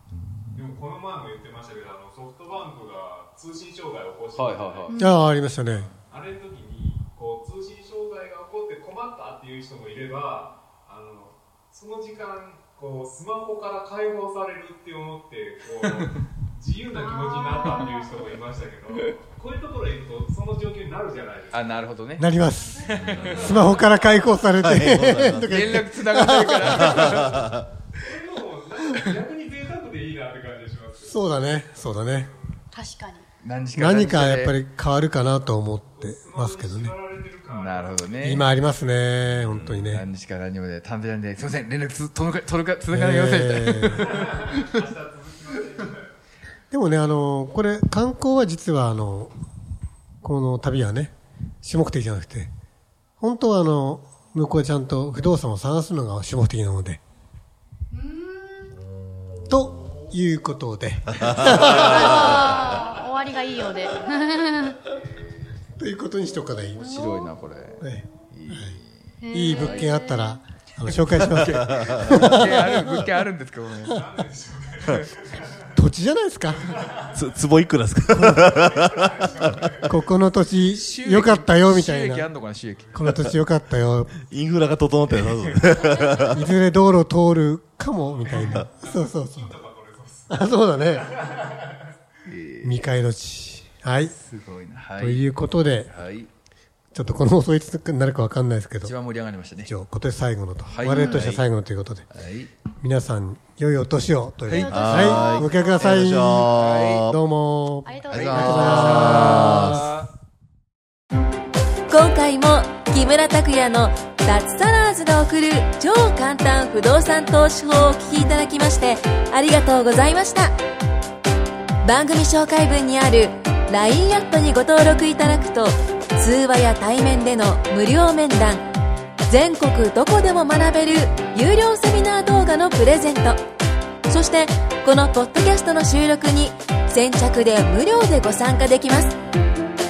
でもこの前も言ってましたけどあのソフトバンクが通信障害を起こして、はいはいはいああありましたねあれの時にこう通信障害が起こって困ったっていう人もいればあのその時間こうスマホから解放されるって思ってこう自由な気持ちになったっていう人もいましたけどこういうところへ行くとその状況になるじゃないですか。あなるほどねなります。スマホから解放されて、 連絡つながないからでもなんか逆に贅沢でいいなって感じがし ますよ。そうだね、そうだね。確かに 何時何かやっぱりり変わるかなと思ってますけどね縛。られてるからなるほどね今ありますね、本当にね。何日か何もでタンザニアですいません連絡つ届か届か続かないでくださいみたいな、えーでもね、あの、これ、観光は実は、あの、この旅はね、主目的じゃなくて、本当はあの、向こうでちゃんと不動産を探すのが主目的なので。ということで。終わりがいいようでということにしておかないい。白いなこれねはいいい物件あったら、あの紹介しますよ。 物件ある物件あるんですかこれ土地じゃないですか。ーつ、つぼいくらですか ここの土地良かったよみたい収益あな。んのかな収益この土地良かったよ。インフラが整って なさそうですね。いずれ道路通るかもみたいな。そうそうそう。あ、そうだね。未開の地。はい。すごいなはとい、いうことで、はい、ちょっとこの放送いつになるかわかんないですけど一、番盛り上がりましたね一応今年最後のと。は我い々としては最後のということで、はい皆さん、良いお年をということで。はいはい。お迎えくださよい。いしょーどうも。ありがとうごあざりいがますとうございます。今回も木村拓哉の脱サラーズが送る超簡単不動産投資法をお聞きいただきましてありがとうございました番組紹介文にある LINE アットにご登録いただくと通話や対面での無料面談全国どこでも学べる有料セミナー動画のプレゼントそしてこのポッドキャストの収録に先着で無料でご参加できます